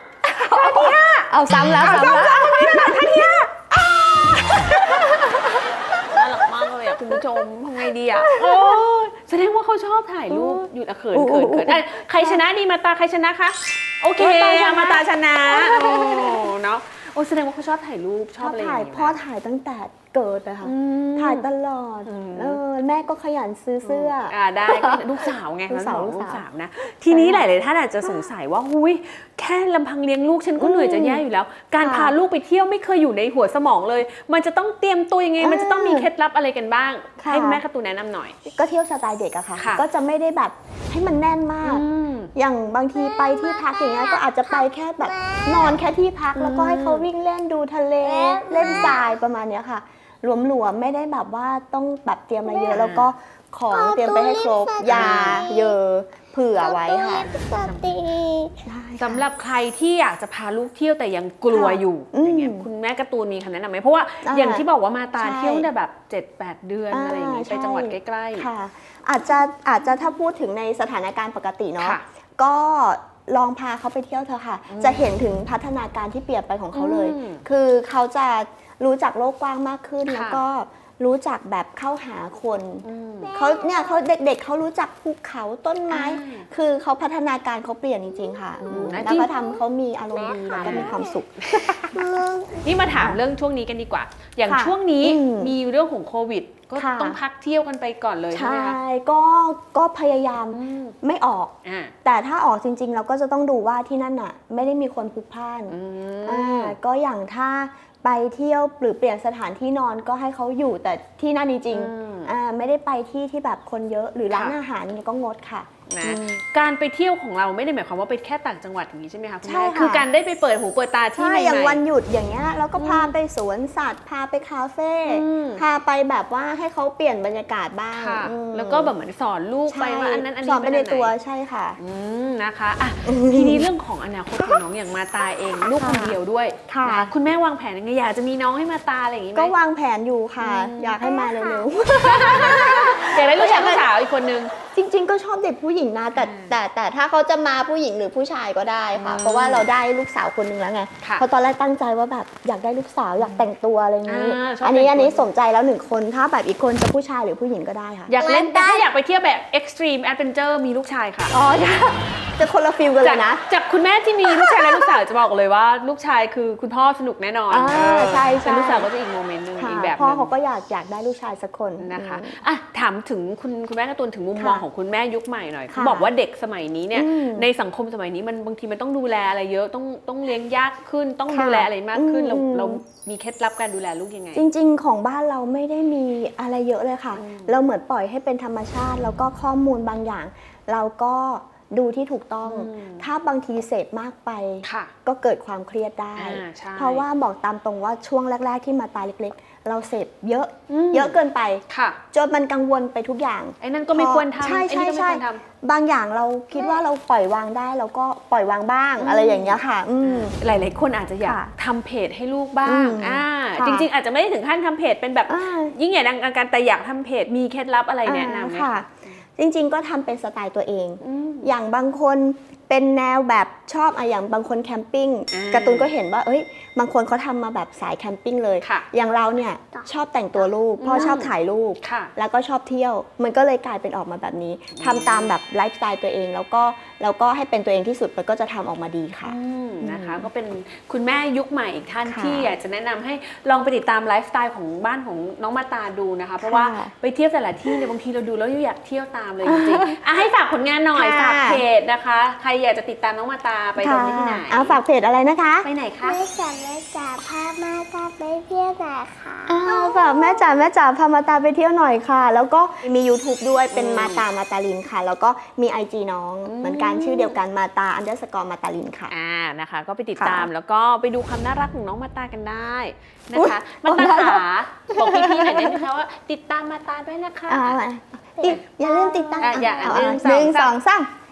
ท่าที่ห้าเอาซ้ำแล้วซ้ำแล้วน่ารักมากเลยอะ คุณผู้ชมทำไงดีอะโอ้ยแสดงว่าเขาชอบถ่ายรูปหยุดอะเขินเขินเขินอะใครชนะดีมาตาใครชนะคะ โอเคมาตาชนะมาตาชนะโอ้เนาะโอ้แสดงว่าเขาชอบถ่ายรูปชชออบบอะไรอย่างถ่ายงี้พ่อนะถ่ายตั้งแต่ เกิดเลยค่ะอืมถ่ายตลอดอืมเออแม่ก็ขยันซื้อเสื้อออ่าได้ก็ลูกสาวไงลูกสาวเรลูบอกสาวลูกสาวนะ ทีนี้หลาย ๆ ท่านอาจจะสงสัยว่าหุยแค่ลำพังเลี้ยงลูกฉันก็เหนื่อยจะแย่อยู่แล้ว การค่ะพาลูกไปเที่ยวไม่เคยอยู่ในหัวสมองเลย มันจะต้องเตรียมตัวยังไง มันจะต้องมีเคล็ดลับอะไรกันบ้างค่ะให้คุณแม่การะตูนแนะนำหน่อย ก็เที่ยวสไตล์เด็กอะค่ะค่ะ ก็จะไม่ได้แบบให้มันแน่นมากอืมอย่างบางทีไปที่พักอย่างเงี้ยก็อาจจะไปแค่แบบนอนแค่ที่พักแล้วก็ให้เขาวิ่งเล่นดูทะเลเล่นทรายประมาณเนี้ยค่ะหลวมๆไม่ได้แบบว่าต้องแบบเตรียมมาเยอะ แล้วก็ของเตรียมไปให้ครบยา เยอะเผื่อไว้ค่ะ สติสำหรับใครที่อยากจะพาลูกเที่ยวแต่ยังกลัวค่ะอยู่อืมอย่างเงี้ยคุณแม่การะตูนมีคำแนะนำไหมเพราะว่าอ่าอย่างที่บอกว่ามาตาใช่เที่ยวตั้งแต่แบบ 7-8 เดือนอ่าอะไรอย่างงี้ไปใช่จังหวัดใกล้ ค่ะ อาจจะอาจจะถ้าพูดถึงในสถานการณ์ปกติๆเนาะ ค่ะก็ลองพาเขาไปเที่ยวเถอะค่ะ อืมจะเห็นถึงพัฒนาการที่เปลี่ยนไปของเขาเลย อืมคือเขาจะ รู้จักโลกกว้างมากขึ้นค่ะแล้วก็รู้จักแบบเข้าหาคนอืมเขาเนี่ยเขาเด็กๆเขารู้จักภูเขาต้นไม้อ่าคือเขาพัฒนาการเขาเปลี่ยนจริง ๆ ค่ะอืมอืมนะแล้วจริงก็ทำเขามีอารมณ์ดีแล้วก็มีความสุข นี่มาถามเรื่องช่วงนี้กันดีกว่า อย่างค่ะช่วงนี้อืมมีเรื่องของโควิด ก็ค่ะ ต้องพักเที่ยวกันไปก่อนเลยใช่ไหมใช่ คะก็ก็พยายามอืมไม่ออก อ่าแต่ถ้าออกจริง ๆ เราก็จะต้องดูว่าที่นั่นน่ะ ไม่ได้มีคนพลุกพล่านอืมอ่าก็อย่างถ้าไปเที่ยวหรือเปลี่ยนสถานที่นอนก็ให้เขาอยู่แต่ที่นั่นจริงอืม ๆอ่าไม่ได้ไปที่ที่แบบคนเยอะหรือร้านค่ะ อาหารเนี่ยก็งดค่ะ นะอืมการไปเที่ยวของเราไม่ได้หมายความว่าไปแค่ต่างจังหวัดอย่างนี้ใช่ไหมคะคุณใช่แม่ค่ะ คือการได้ไปเปิดหูเปิดตาที่ใช่ใหม่อย่างๆวันหยุดอย่างเงี้ยเราก็พาไปสวนสัตว์ พาไปคาเฟ่อืม พาไปแบบว่าให้เขาเปลี่ยนบรรยากาศบ้างค่ะ อืมแล้วก็แบบเหมือนสอนลูกไปใช่ว่าอันนั้นอันนี้สอนไปในอัหตัวใช่ค่ะ อืมนะคะอะทีนี้เรื่องของอนาคตของน้องอย่างมาตาเองลูกคนเดียวด้วยค่ะ นคุณแม่วางแผนยังไงอยากจะมีน้องให้มาตาอะไรอย่างงี้ไหม ก็วางแผนอยู่ค่ะ อืม อยากให้มาเร็ว อยากได้ลูกชายลูกสาวอีกคนนึงๆ จริง ๆ ก็ชอบเด็กผู้หญิงนะแต่อ่าแต่แต่ถ้าเขาจะมาผู้หญิงหรือผู้ชายก็ได้ค่ะอืมเพราะว่าเราได้ลูกสาวคนนึงแล้วไงค่ะเพราะตอนแรกตั้งใจว่าแบบอยากได้ลูกสาวอยากแต่งตัวอะไรอย่างนี้ อ่าชอบอันนี้แต่งตัว อันนี้สมใจแล้วหนึ่งคนถ้าแบบอีกคนจะผู้ชายหรือผู้หญิงก็ได้ค่ะ อยากเล่นแต่ถ้าอยากไปเที่ยวแบบ extreme adventure มีลูกชายค่ะ อ๋อจะคนละฟิลกันเลจากยนะจากคุณแม่ที่มีลูกชายและลูกสาวจะบอกเลยว่า ลูกชายคือคุณพ่อสนุกแน่นอนอ่าเออใช่ใช่แต่ลูกสาวก็จะอีกโมเมนต์หนึงค่ะอีก แบบหพ่อนึงเขาก็อยากอยากได้ลูกชายสักคนนะคะอืมอะถามถึงคุณคุณแม่การะตูนถึงมุมค่ะมองของคุณแม่ยุคใหม่หน่อยค่ะเขาบอกว่าเด็กสมัยนี้เนี่ยอืมในสังคมสมัยนี้มันบางทีมันต้องดูแลอะไรเยอะต้องต้องเลี้ยงยากขึ้นต้องค่ะดูแลอะไรมากขึ้นเราอืมเรามีเคล็ดลับการดูแลลูกยังไง จริง ๆ ของบ้านเราไม่ได้มีอะไรเยอะเลยค่ะอืมเราเหมือนปล่อยให้เป็นธรรมชาติ แล้วก็ข้อมูลบางอย่าง เราก็ดูที่ถูกต้องอืมถ้าบางทีเสพมากไปค่ะก็เกิดความเครียดได้อ่าใช่เพราะว่าบอกตามตรงว่าช่วงแรก ๆ ที่มาตายเล็ก ๆ เราเสพเยอะมเยอะเกินไปค่ะจนมันกังวลไปทุกอย่างไอ้นั่นก็ไม่ควรทำใช่ไอ้นี่ก็ไม่ใช่ควรทำบางอย่างเราคิดว่าเราปล่อยวางได้เราก็ปล่อยวางบ้างอะไรอย่างเงี้ยค่ะอืมหลาย ๆ คนอาจจะอยากค่ะทำเพจให้ลูกบ้างอืมอ่าค่ะจริง ๆ อาจจะไม่ได้ถึงขั้นทำเพจเป็นแบบอ่ายิ่งใหญ่ดังการแต่อยากทำเพจมีเคล็ดลับอะไรแนะนำไหมอ่าค่ะจริง ๆ ก็ทำเป็นสไตล์ตัวเองอืมอย่างบางคน เป็นแนวแบบชอบอะอย่างบางคนแคมปิ้งอ่าการ์ตูนก็เห็นว่าเอ้ย บางคนเขาทำมาแบบสายแคมปิ้งเลย ค่ะอย่างเราเนี่ยชอบแต่งตัวรูปเพ่ออืมชอบถ่ายรูป ค่ะ แล้วก็ชอบเที่ยว มันก็เลยกลายเป็นออกมาแบบนี้ทำตามแบบไลฟ์สไตล์ตัวเอง แล้วก็แล้วก็ให้เป็นตัวเองที่สุดมันก็จะทำออกมาดีค่ะ อืมนะคะก็เป็นคุณแม่ยุคใหม่อีกท่านค่ะที่อยากจะแนะนำให้ลองไปติดตามไลฟ์สไตล์ของบ้านของน้องมาตาดูนะคะ เพราะว่าค่ะไปเที่ยวแต่ละที่เนี่ยบางทีเราดูแล้วอยากเที่ยวตามเลยจริงๆอะให้ฝากผลงานหน่อยค่ะ ฝากเพจนะคะ ใครอยากจะติดตามน้องมาตาไปตรงนี้ที่ไหนอ่าฝากเพจอะไรนะคะไปไหนคะไม่จับไม่จับพามาก็ไปเที่ยวไหนคะอ่าฝากแม่จ๋าแม่จ๋าพามาตาไปเที่ยวหน่อยค่ะ แล้วก็มี YouTube ด้วยเป็นอืมมาตามาตาลินค่ะ แล้วก็มี IG น้องอืมเหมือนกันชื่อเดียวกันมาตาอันเดอร์สกอร์มาตาลินค่ะอ่านะคะ ก็ไปติดค่ะตามแล้วก็ไปดูความน่ารักของน้องมาตากันได้นะอุ๊ยคะมาตาได้เหรอขาบอกพี่ๆหน่อยได้ไหมคะว่าติดตามมาตาด้วยนะคะอ่าติดอย่าลืมติดตามอะอย่าเหนึ่งหนึ่งสสอองงสาม